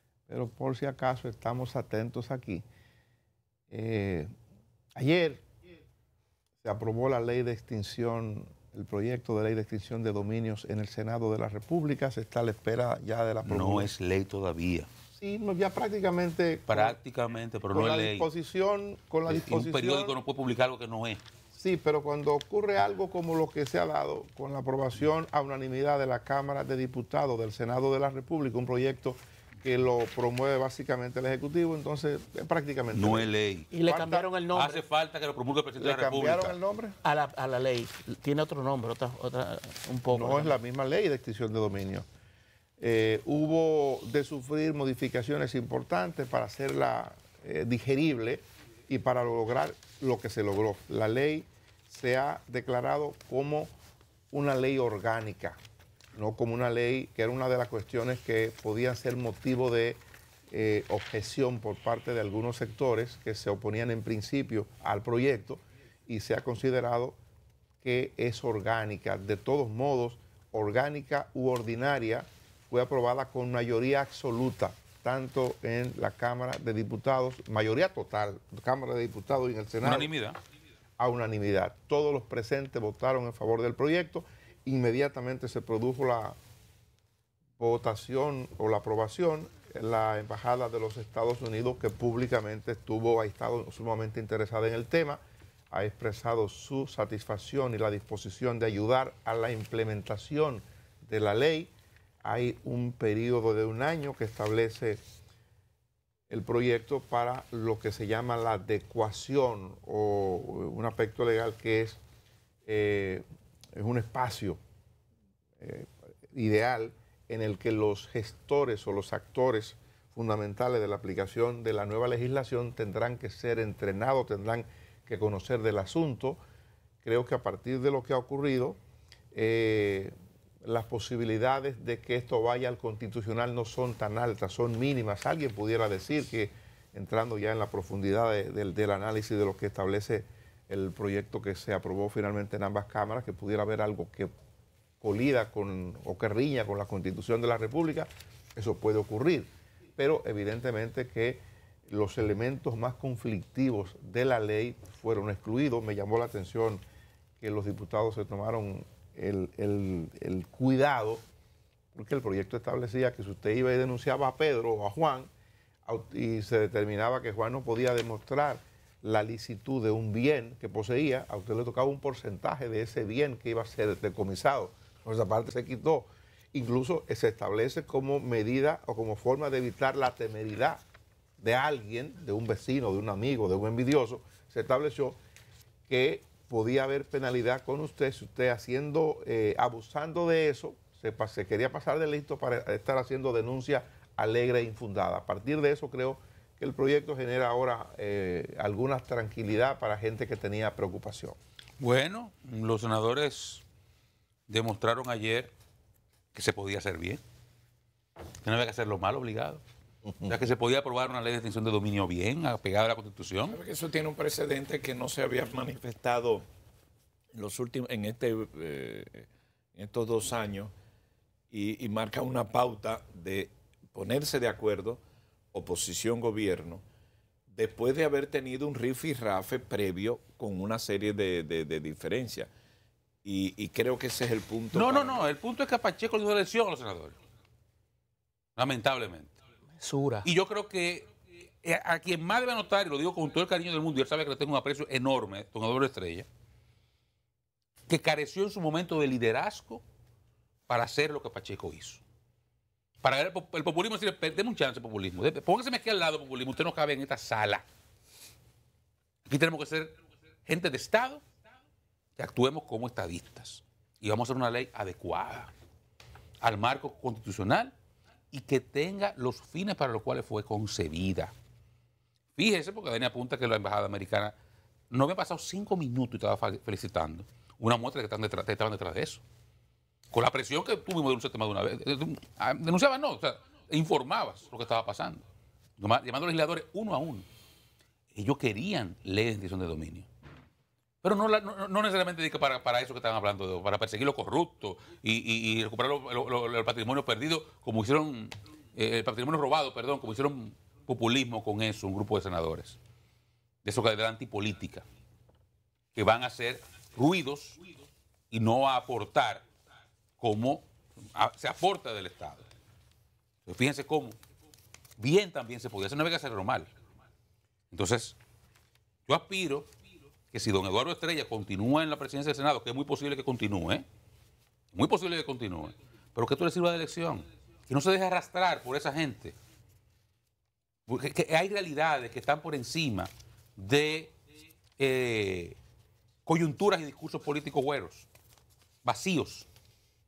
pero por si acaso estamos atentos aquí. Eh, ayer se aprobó la ley de extinción, el proyecto de ley de extinción de dominios en el Senado de la República, se está a la espera ya de la No es ley todavía. Sí, no, ya prácticamente. Prácticamente, pero con no la es ley. Disposición, con la Es- disposición. Un periódico no puede publicar algo que no es. Sí, pero cuando ocurre algo como lo que se ha dado con la aprobación a unanimidad de la Cámara de Diputados del Senado de la República, un proyecto que lo promueve básicamente el Ejecutivo, entonces es prácticamente No es ley. Y le Falta- cambiaron el nombre Hace falta que lo promulgue el presidente ¿Le de la República. cambiaron el nombre? a la, a la ley. Tiene otro nombre, otra, otra un poco. No es la misma ley de extinción de dominio. Eh, hubo de sufrir modificaciones importantes para hacerla eh, digerible y para lograr lo que se logró. La ley se ha declarado como una ley orgánica, no como una ley que era una de las cuestiones que podían ser motivo de eh, objeción por parte de algunos sectores que se oponían en principio al proyecto y se ha considerado que es orgánica. De todos modos, orgánica u ordinaria, fue aprobada con mayoría absoluta, tanto en la Cámara de Diputados, mayoría total, Cámara de Diputados y en el Senado, Unanimidad. a unanimidad. Todos los presentes votaron en favor del proyecto. Inmediatamente se produjo la votación o la aprobación la Embajada de los Estados Unidos, que públicamente estuvo, ha estado sumamente interesada en el tema, ha expresado su satisfacción y la disposición de ayudar a la implementación de la ley. Hay un periodo de un año que establece el proyecto para lo que se llama la adecuación o un aspecto legal que es, eh, es un espacio eh, ideal en el que los gestores o los actores fundamentales de la aplicación de la nueva legislación tendrán que ser entrenados, tendrán que conocer del asunto. Creo que a partir de lo que ha ocurrido, eh, las posibilidades de que esto vaya al constitucional no son tan altas, son mínimas. Alguien pudiera decir que, entrando ya en la profundidad de- del- del análisis de lo que establece el proyecto que se aprobó finalmente en ambas cámaras, que pudiera haber algo que colida con o que riña con la constitución de la República, eso puede ocurrir. Pero evidentemente que los elementos más conflictivos de la ley fueron excluidos. Me llamó la atención que los diputados se tomaron el, el- cuidado, porque el proyecto establecía que si usted iba y denunciaba a Pedro o a Juan, y se determinaba que Juan no podía demostrar la licitud de un bien que poseía, a usted le tocaba un porcentaje de ese bien que iba a ser decomisado. Por esa parte se quitó. Incluso se establece como medida o como forma de evitar la temeridad de alguien, de un vecino, de un amigo, de un envidioso, se estableció que podía haber penalidad con usted si usted haciendo, eh, abusando de eso, se, quería pasar de listo para estar haciendo denuncia alegre e infundada. A partir de eso creo que el proyecto genera ahora eh, alguna tranquilidad para gente que tenía preocupación. Bueno, los senadores demostraron ayer que se podía hacer bien, que no había que hacerlo mal obligado. O sea, que se podía aprobar una ley de extinción de dominio bien, apegada a la Constitución. Que Eso tiene un precedente que no se había manifestado en los últimos, en este, eh, en estos dos años y, y marca una pauta de ponerse de acuerdo oposición gobierno después de haber tenido un rifirrafe previo con una serie de, de- de diferencias. Y, y creo que ese es el punto. No, no, para- no. El punto es que a Pacheco le dio elección a los senadores. Lamentablemente. Y yo creo que eh, a quien más debe anotar, y lo digo con todo el cariño del mundo, y él sabe que le tengo un aprecio enorme, don Eduardo Estrella, que careció en su momento de liderazgo para hacer lo que Pacheco hizo. Para el, el populismo, decir, deme un chance populismo. Póngaseme aquí al lado populismo, usted no cabe en esta sala. Aquí tenemos que ser gente de Estado que actuemos como estadistas. Y vamos a hacer una ley adecuada al marco constitucional y que tenga los fines para los cuales fue concebida. Fíjese, porque Dani apunta que la embajada americana no había pasado cinco minutos y estaba felicitando una muestra que están detrás- que estaban detrás de eso. Con la presión que tú mismo denunciaste más de una vez. Ah, Denunciabas, no, o sea, informabas lo que estaba pasando. Llama- Llamando a los legisladores uno a uno. Ellos querían leyes de extinción de dominio. Pero no, no, no necesariamente dice para, para eso que están hablando, para perseguir lo corrupto y, y- recuperar el patrimonio perdido, como hicieron, eh, el patrimonio robado, perdón, como hicieron populismo con eso, un grupo de senadores. De eso que de la antipolítica, que van a hacer ruidos y no a aportar como se aporta del Estado. Entonces, fíjense cómo bien también se podía hacer, no había que hacerlo mal. Entonces, yo aspiro que si don Eduardo Estrella continúa en la presidencia del Senado, que es muy posible que continúe, muy posible que continúe, pero que esto le sirva de elección, que no se deje arrastrar por esa gente. Porque que hay realidades que están por encima de eh, coyunturas y discursos políticos güeros, vacíos.